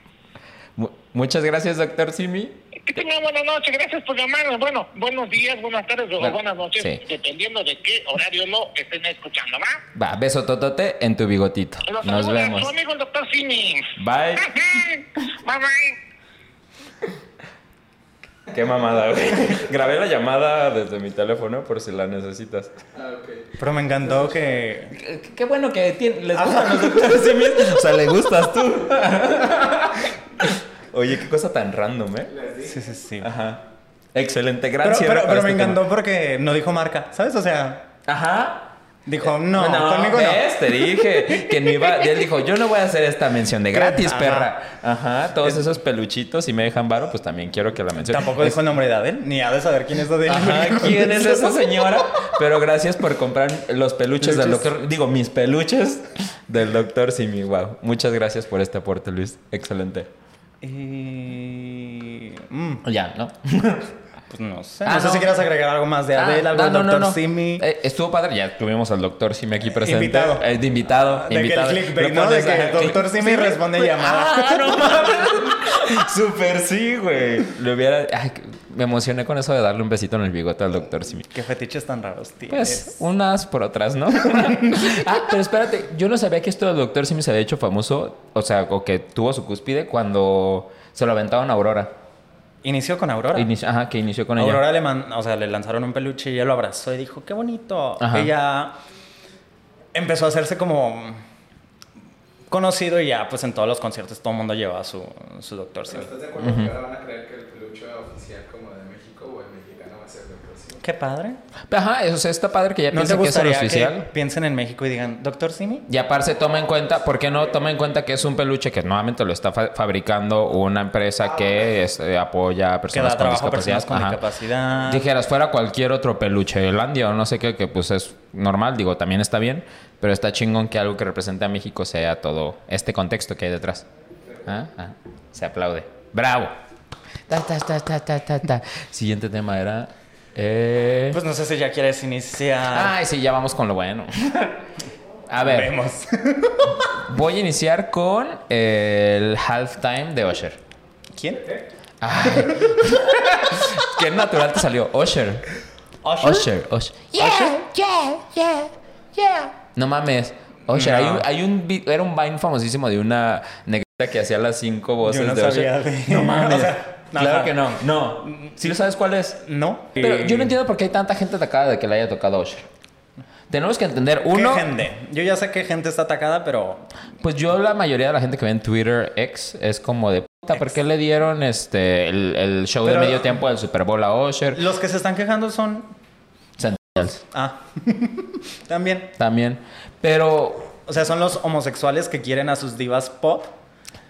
Mu- muchas gracias, doctor Simi. Que tengan buena noche, gracias por llamarnos. Bueno, buenos días, buenas tardes o Bueno, buenas noches, sí. dependiendo de qué horario lo estén escuchando, ¿va? Va, beso totote en tu bigotito. Los Nos saluda vemos. Su amigo el doctor Simi. Bye. bye bye. Qué mamada, güey. Grabé la llamada desde mi teléfono por si la necesitas. Ah, ok. pero me encantó que Qué, qué bueno que tien- les gustan los doctores Simi. O sea, le gustas tú. Oye, qué cosa tan random, ¿eh? Les Sí, dije. sí, sí. Ajá. Excelente, Pero, gracias. pero- pero me encantó porque no dijo marca, ¿sabes? O sea, Ajá. dijo, no, conmigo Eh, ¿ves? Te dije que no iba. y Él dijo, yo no voy a hacer esta mención de gratis, Ajá. perra. Ajá. Todos esos peluchitos, si me dejan varo, pues también quiero que la no. mencionen. Tampoco dijo el nombre de Adel, ni ha de saber quién es Adel. Ajá, ¿quién es esa señora? Pero gracias por comprar los peluches del Peluches. doctor, digo, mis peluches del doctor Simi. Wow, muchas gracias por este aporte, Luis. Excelente. Y... mm, Ya, ¿no? pues no sé. Ah, no, sé no. si quieras agregar algo más de Adel, Ah, algo del no, no, Dr. no. Simi. Eh, estuvo padre, ya tuvimos al doctor Simi aquí presente. Invitado. Ah, Eh, de invitado. de que el invitado. clickbait, Lo ¿no? De pones, que el ajá, Dr. click- Simi responde llamada. Ah, no mames. Súper sí, güey. Le hubiera. ay, me emocioné con eso de darle un besito en el bigote al doctor Simi. Qué fetiches tan raros tienes. Pues unas por otras, ¿no? ah, pero espérate, yo no sabía que esto del doctor Simi se había hecho famoso, o sea, o que tuvo su cúspide cuando se lo aventaron a Aurora. Inició con Aurora. Inicio- ajá, que inició con ella. Aurora le man- o sea, le lanzaron un peluche y ella lo abrazó y dijo, qué bonito. Ajá. Ella empezó a hacerse como conocido y ya, pues en todos los conciertos todo el mundo llevaba su, su doctor. Simi. Pero ¿Estás de acuerdo que ahora van a creer que el peluche oficial como de México o el mexicano va a ser lo próximo. Qué padre. Ajá, o sea, está padre que ya ¿No te piensa que es el gustaría que, oficial. piensen en México y digan, doctor Simi? Y aparte toma en cuenta, ¿por qué no toma en cuenta que es un peluche que nuevamente lo está fa- fabricando una empresa que este, apoya a Que da personas con trabajo a discapacidad? personas con Ajá. discapacidad. Dijeras, fuera cualquier otro peluche de Landia o no sé qué, que pues es normal, digo, también está bien, pero está chingón que algo que represente a México sea todo este contexto que hay detrás. Ah, ah, se aplaude. ¡Bravo! Ta, ta, ta, ta, ta, ta, ta. Siguiente tema era... eh, Pues no sé si ya quieres iniciar. Ay, sí, ya vamos con lo bueno. A ver, Ah. Vemos. voy a iniciar con el halftime de Usher. ¿Quién? Ay. Qué natural te salió. Usher. ¿Usher? Usher. Usher. Yeah, yeah, yeah, yeah. No mames. Usher, No. hay un, hay un vi- era un Vine famosísimo de una negrita que hacía las cinco voces Yo no de sabía Usher. de- No mames. O sea, claro ajá. que no. No. Si lo sabes cuál es. No. Pero yo no Eh, entiendo por qué hay tanta gente atacada de que le haya tocado a Usher. Tenemos que entender, ¿Qué uno, gente? Yo ya sé que gente está atacada, pero pues yo la mayoría de la gente que ve en Twitter ex es como de puta, ¿por qué le dieron este el, el show Pero- de medio tiempo del Super Bowl a Usher? los que se están quejando son. Sentinels, Ah. También. También. Pero O sea, son los homosexuales que quieren a sus divas pop